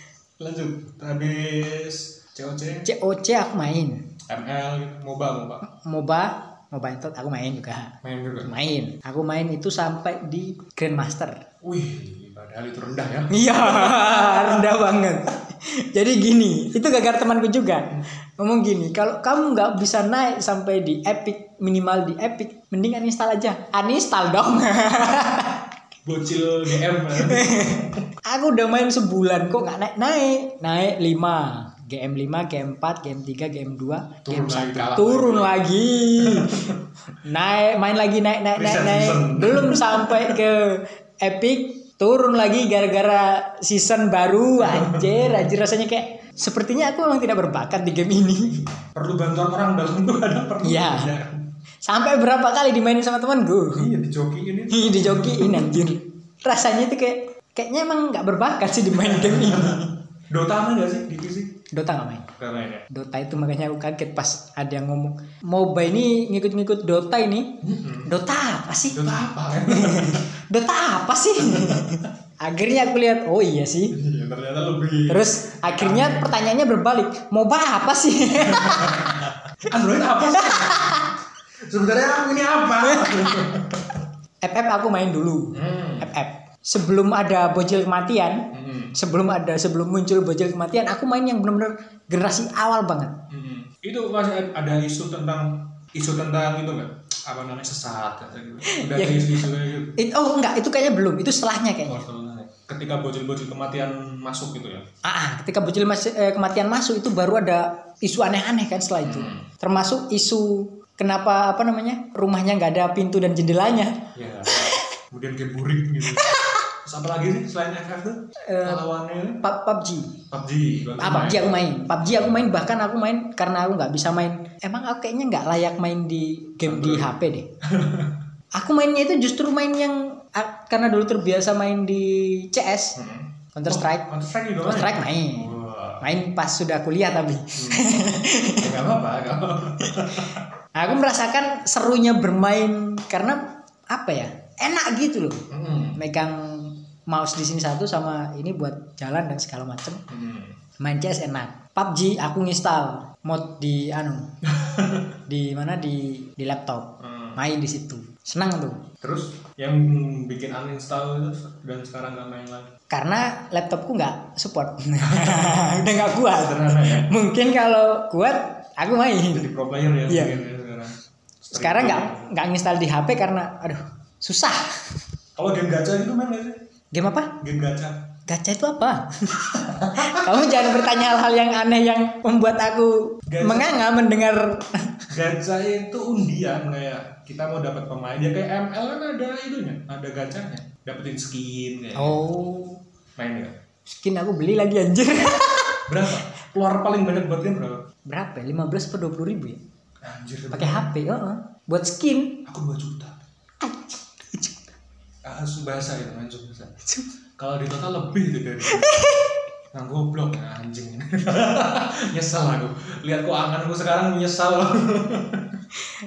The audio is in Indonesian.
lanjut. Habis COC, COC aku main ML, gitu. MOBA, MOBA. MOBA MOBA itu aku main juga Main juga. main aku main itu sampai di Grandmaster Wih, padahal itu rendah ya. Iya, rendah banget. Jadi gini, itu gagal temanku juga. Ngomong gini, kalau kamu nggak bisa naik sampai di epic, minimal di epic, mendingan install aja. Uninstall dong. Bocil DM. Aku udah main sebulan kok nggak naik-naik. Naik 5. GM 5, GM 4, GM 3, GM 2, Turun GM lagi, 1. kalah. Turun lagi. naik, main lagi naik naik naik Reason, naik. reason. Belum sampai ke epic turun lagi gara-gara season baru anjir anjir rasanya kayak sepertinya aku memang tidak berbakat di game ini perlu bantuan orang dalam tuh ada perlu. Iya. sampai berapa kali dimainin sama temanku Iya, di joki ini. Ih, dijokiin anjir rasanya itu kayak kayaknya emang nggak berbakat sih di main game ini Dota ada nggak sih di PC? Dota nggak main Gak main ya. Dota itu makanya aku kaget pas ada yang ngomong MOBA ini ngikut-ngikut Dota ini Dota apa sih? Dota apa kan? Dota apa sih? akhirnya aku lihat oh iya sih Iya, ternyata lebih. terus akhirnya pertanyaannya berbalik MOBA apa sih? Android apa sih? Sebenarnya aku ini apa? FF aku main dulu Hmm. FF sebelum ada bocil kematian Hmm. sebelum ada sebelum muncul bocil kematian aku main yang benar-benar generasi awal banget Hmm. Itu masih ada isu tentang isu tentang itu nggak? Apa namanya sesat? kata gitu. Udah ada Iya. isu-isu kayak gitu. It- oh enggak itu kayaknya belum itu setelahnya kayaknya Oh, sebenarnya. Ketika bocil-bocil kematian masuk gitu ya. Ah, ah, ketika bocil mas- eh, kematian masuk itu baru ada isu aneh-aneh kan setelah itu. Hmm. Termasuk isu kenapa apa namanya? rumahnya nggak ada pintu dan jendelanya. Iya. Kemudian kayak burik gitu. Terus apa lagi sih selain FF tuh? Eh, Lawannya Pub- PUBG. PUBG. berarti Ah, main. PUBG aku main. PUBG aku main bahkan aku main karena aku nggak bisa main. Emang aku kayaknya nggak layak main di game di HP deh. aku mainnya itu justru main yang ah, karena dulu terbiasa main di CS, Hmm. Counter Strike. Oh, Counter Strike juga Counter Strike main. Wah. Main pas sudah kuliah tapi. Ya, nggak apa-apa, nggak apa-apa. Nah, aku merasakan serunya bermain karena apa ya? Enak gitu loh. Hmm. Megang mouse di sini satu sama ini buat jalan dan segala macem. Hmm. Main CS enak. PUBG aku nginstal mod di anu. di mana di di laptop. Hmm. Main di situ. Senang tuh. Terus yang bikin uninstall itu dan sekarang nggak main lagi. Karena laptopku nggak support. Udah nggak kuat. Sederhana ya. Mungkin kalau kuat aku main. Jadi pro player ya Iya. mungkin ya sekarang. Sekarang nggak nggak nginstal di HP karena aduh susah. Kalau game gacha itu main nggak sih? Game apa? Game gacha. Gacha itu apa? Kamu jangan bertanya hal-hal yang aneh yang membuat aku Gacha. menganga mendengar. Gacha itu undian kayak kita mau dapat pemain ya kayak ML kan ada itunya, ada gacanya. Dapetin skin kayak. Oh, Main nggak? skin aku beli lagi anjir. Berapa? Keluar paling banyak buat game berapa? Berapa? ya? 15 per 20 ribu ya? Anjir. Pakai HP, heeh. Buat skin. Aku 2 juta. Ah, subasa itu main subasa. Kalau di total lebih itu dari itu. Nah, goblok nah, anjing. nyesal aku. Lihat keuanganku sekarang nyesal.